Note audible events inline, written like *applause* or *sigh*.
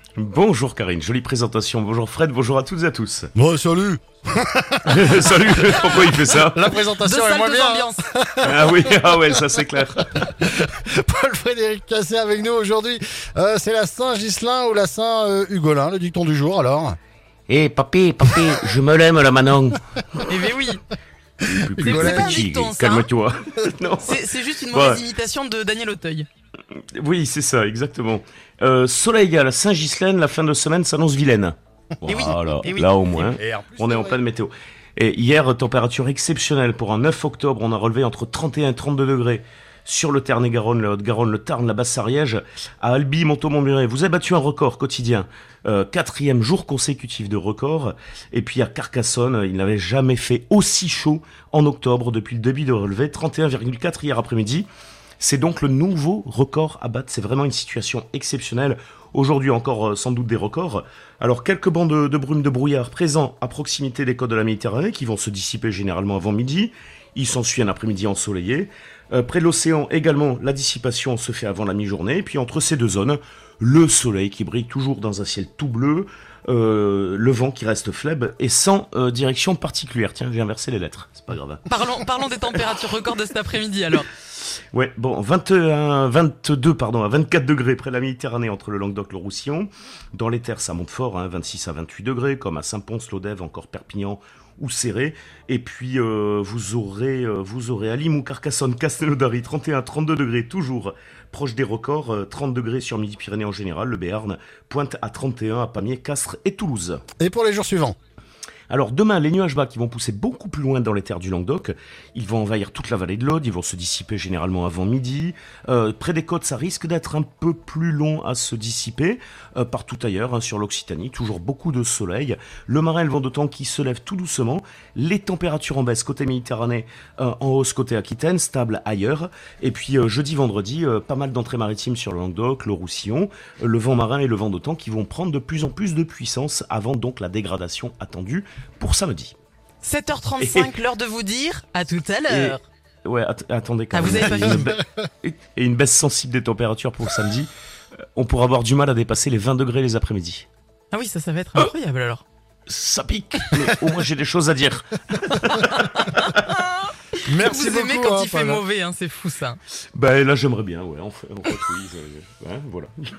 Bonjour Karine, jolie présentation. Bonjour Fred, bonjour à toutes et à tous. Ouais, salut *laughs* Salut, pourquoi il fait ça La De présentation est moins bien. hein. *laughs* Ah oui, ah ouais, ça c'est clair. Paul Frédéric Cassé avec nous aujourd'hui. Euh, c'est la Saint-Gislain ou la Saint-Hugolin, le dicton du jour alors? Eh papy, papy, je me l'aime là Manon. Eh bien oui, Plus c'est pas un petit, Calme-toi. *laughs* non. c'est c'est juste une mauvaise Ouais. imitation de Daniel Auteuil. Oui, c'est ça, exactement. Euh, soleil à la Saint-Ghislaine, la fin de semaine s'annonce vilaine. Eh oui, Voilà, eh oui. là au moins, Et en plus, on est en pleine météo. Et hier, température exceptionnelle pour un 9 octobre, on a relevé entre 31 et 32 degrés sur le Tarn-et-Garonne, le Haute-Garonne, le Tarn, la Basse-Ariège, à Albi, Montaut-Montmuret. Vous avez battu un record quotidien, euh, quatrième jour consécutif de record. Et puis à Carcassonne, il n'avait jamais fait aussi chaud en octobre depuis le début de relevé, 31,4 hier après-midi. C'est donc le nouveau record à battre. C'est vraiment une situation exceptionnelle. Aujourd'hui encore euh, sans doute des records. Alors quelques bancs de, de brume de brouillard présents à proximité des côtes de la Méditerranée qui vont se dissiper généralement avant midi. Il s'ensuit un après-midi ensoleillé. Euh, près de l'océan également, la dissipation se fait avant la mi-journée. Et puis entre ces deux zones, le soleil qui brille toujours dans un ciel tout bleu. euh, le vent qui reste faible et sans euh, direction particulière. Tiens, j'ai inversé les lettres, c'est pas grave. Parlons, parlons des températures records de cet après-midi alors. Ouais, bon, 21, 22, pardon, à 24 degrés près de la Méditerranée entre le Languedoc et le Roussillon. Dans les terres, ça monte fort, hein, 26 à 28 degrés, comme à Saint-Pons, Lodève, encore Perpignan ou Serré. Et puis, euh, vous aurez, euh, vous aurez à Limoux, Carcassonne, Castelnaudary, 31, 32 degrés, toujours proche des records, euh, 30 degrés sur Midi-Pyrénées en général, le Béarn pointe à 31 à Pamiers, Castres et Toulouse. Et pour les jours suivants? Alors demain, les nuages bas qui vont pousser beaucoup plus loin dans les terres du Languedoc, ils vont envahir toute la vallée de l'Aude, ils vont se dissiper généralement avant midi. Euh, près des côtes, ça risque d'être un peu plus long à se dissiper. Euh, partout ailleurs, hein, sur l'Occitanie, toujours beaucoup de soleil. Le marin et le vent de temps qui se lève tout doucement. Les températures en baisse côté Méditerranée, euh, en hausse côté Aquitaine, stable ailleurs. Et puis jeudi, vendredi, pas mal d'entrées maritimes sur le Languedoc, le Roussillon, le vent marin et le vent de qui vont prendre de plus en plus de puissance avant donc la dégradation attendue pour samedi. 7h35, l'heure de vous dire à tout à l'heure. Ouais, att- attendez quand Ah, vous même. avez pas Et une ba- Et une baisse sensible des températures pour samedi. On pourra avoir du mal à dépasser les 20 degrés les après-midi. Ah oui, ça, ça va être incroyable alors. Ça pique, mais au moins j'ai des choses à dire. *laughs* Merci vous beaucoup. aimez quand hein, il fait mauvais, hein, c'est fou ça. Bah là j'aimerais bien, ouais, en fait, en fait, oui, je- ouais, voilà.